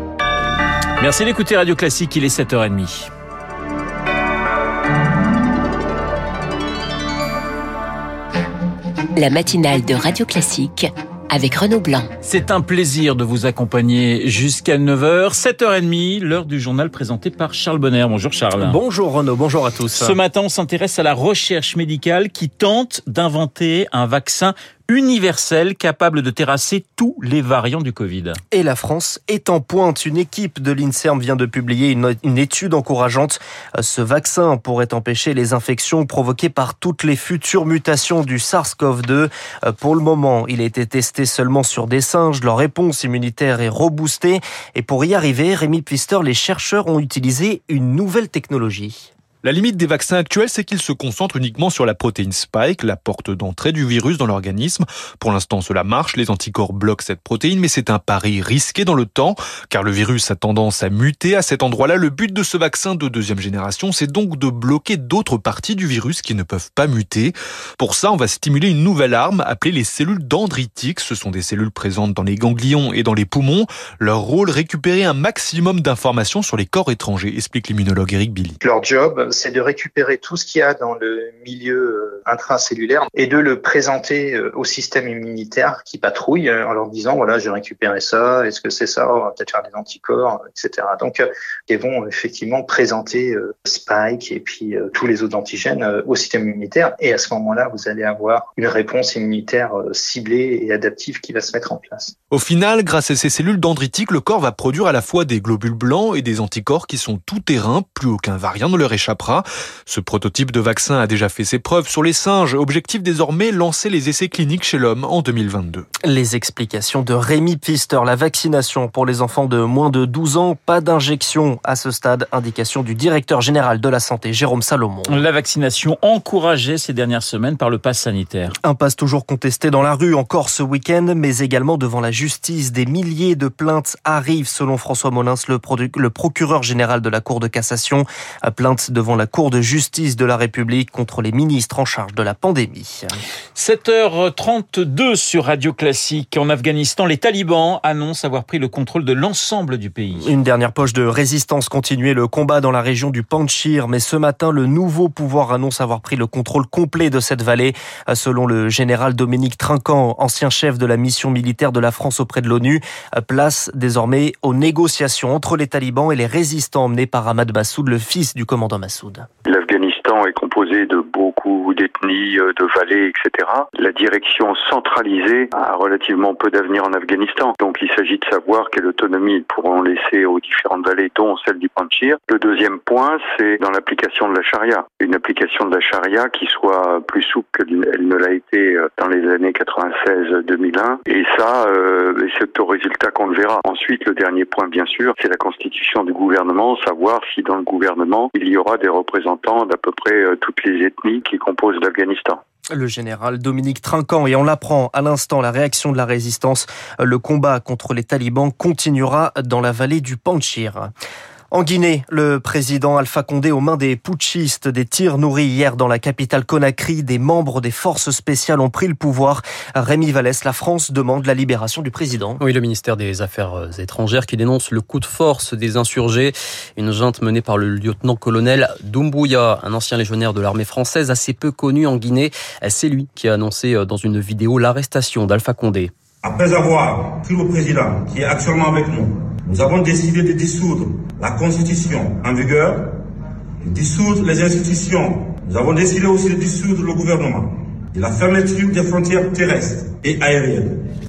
Merci d'écouter Radio Classique, il est 7h30. La matinale de Radio Classique avec Renaud Blanc. C'est un plaisir de vous accompagner jusqu'à 9h, 7h30, l'heure du journal présenté par Charles Bonner. Bonjour Charles. Bonjour Renaud, bonjour à tous. Ce matin, on s'intéresse à la recherche médicale qui tente d'inventer un vaccin universel capable de terrasser tous les variants du Covid. Et la France est en pointe. Une équipe de l'INSERM vient de publier une, étude encourageante. Ce vaccin pourrait empêcher les infections provoquées par toutes les futures mutations du SARS-CoV-2. Pour le moment, il a été testé seulement sur des singes. Leur réponse immunitaire est reboostée. Et pour y arriver, Rémi Pfister, les chercheurs ont utilisé une nouvelle technologie. La limite des vaccins actuels, c'est qu'ils se concentrent uniquement sur la protéine spike, la porte d'entrée du virus dans l'organisme. Pour l'instant, cela marche, les anticorps bloquent cette protéine, mais c'est un pari risqué dans le temps, car le virus a tendance à muter à cet endroit-là. Le but de ce vaccin de deuxième génération, c'est donc de bloquer d'autres parties du virus qui ne peuvent pas muter. Pour ça, on va stimuler une nouvelle arme appelée les cellules dendritiques. Ce sont des cellules présentes dans les ganglions et dans les poumons. Leur rôle, récupérer un maximum d'informations sur les corps étrangers, explique l'immunologue Eric Billy. C'est de récupérer tout ce qu'il y a dans le milieu intracellulaire et de le présenter au système immunitaire qui patrouille en leur disant voilà j'ai récupéré ça, est-ce que c'est ça, on va peut-être faire des anticorps, etc. Donc ils vont effectivement présenter Spike et puis tous les autres antigènes au système immunitaire et à ce moment-là vous allez avoir une réponse immunitaire ciblée et adaptive qui va se mettre en place. Au final, grâce à ces cellules dendritiques, le corps va produire à la fois des globules blancs et des anticorps qui sont tout terrain, plus aucun variant ne leur échappera. Ce prototype de vaccin a déjà fait ses preuves sur les singes. Objectif désormais, lancer les essais cliniques chez l'homme en 2022. Les explications de Rémi Pfister. La vaccination pour les enfants de moins de 12 ans, pas d'injection à ce stade. Indication du directeur général de la santé, Jérôme Salomon. La vaccination encouragée ces dernières semaines par le pass sanitaire. Un pass toujours contesté dans la rue encore ce week-end, mais également devant la justice. Des milliers de plaintes arrivent selon François Molins, le, le procureur général de la Cour de cassation. Plainte devant la Cour de justice de la République contre les ministres en charge de la pandémie. 7h32 sur Radio Classique. En Afghanistan, les talibans annoncent avoir pris le contrôle de l'ensemble du pays. Une dernière poche de résistance continuait le combat dans la région du Panchir, mais ce matin, le nouveau pouvoir annonce avoir pris le contrôle complet de cette vallée. Selon le général Dominique Trinquant, ancien chef de la mission militaire de la France auprès de l'ONU, place désormais aux négociations entre les talibans et les résistants menés par Ahmad Massoud, le fils du commandant Massoud. отсюда. Для Est composé de beaucoup d'ethnies, de vallées, etc. La direction centralisée a relativement peu d'avenir en Afghanistan. Donc il s'agit de savoir quelle autonomie ils pourront laisser aux différentes vallées, dont celle du Panchir. Le deuxième point, c'est dans l'application de la charia. Une application de la charia qui soit plus souple qu'elle ne l'a été dans les années 96-2001. Et ça, euh, c'est au résultat qu'on le verra. Ensuite, le dernier point, bien sûr, c'est la constitution du gouvernement, savoir si dans le gouvernement, il y aura des représentants d'à peu près toutes les ethnies qui composent l'Afghanistan. Le général Dominique Trinquant, et on l'apprend à l'instant, la réaction de la résistance, le combat contre les talibans continuera dans la vallée du Panchir. En Guinée, le président Alpha Condé aux mains des putschistes, des tirs nourris hier dans la capitale Conakry, des membres des forces spéciales ont pris le pouvoir. Rémi Vallès, la France demande la libération du président. Oui, le ministère des Affaires étrangères qui dénonce le coup de force des insurgés. Une junte menée par le lieutenant-colonel Doumbouya, un ancien légionnaire de l'armée française assez peu connu en Guinée. C'est lui qui a annoncé dans une vidéo l'arrestation d'Alpha Condé. Après avoir pris le président qui est actuellement avec nous, nous avons décidé de dissoudre la constitution en vigueur, de dissoudre les institutions. Nous avons décidé aussi de dissoudre le gouvernement, de la fermeture des frontières terrestres et aériennes.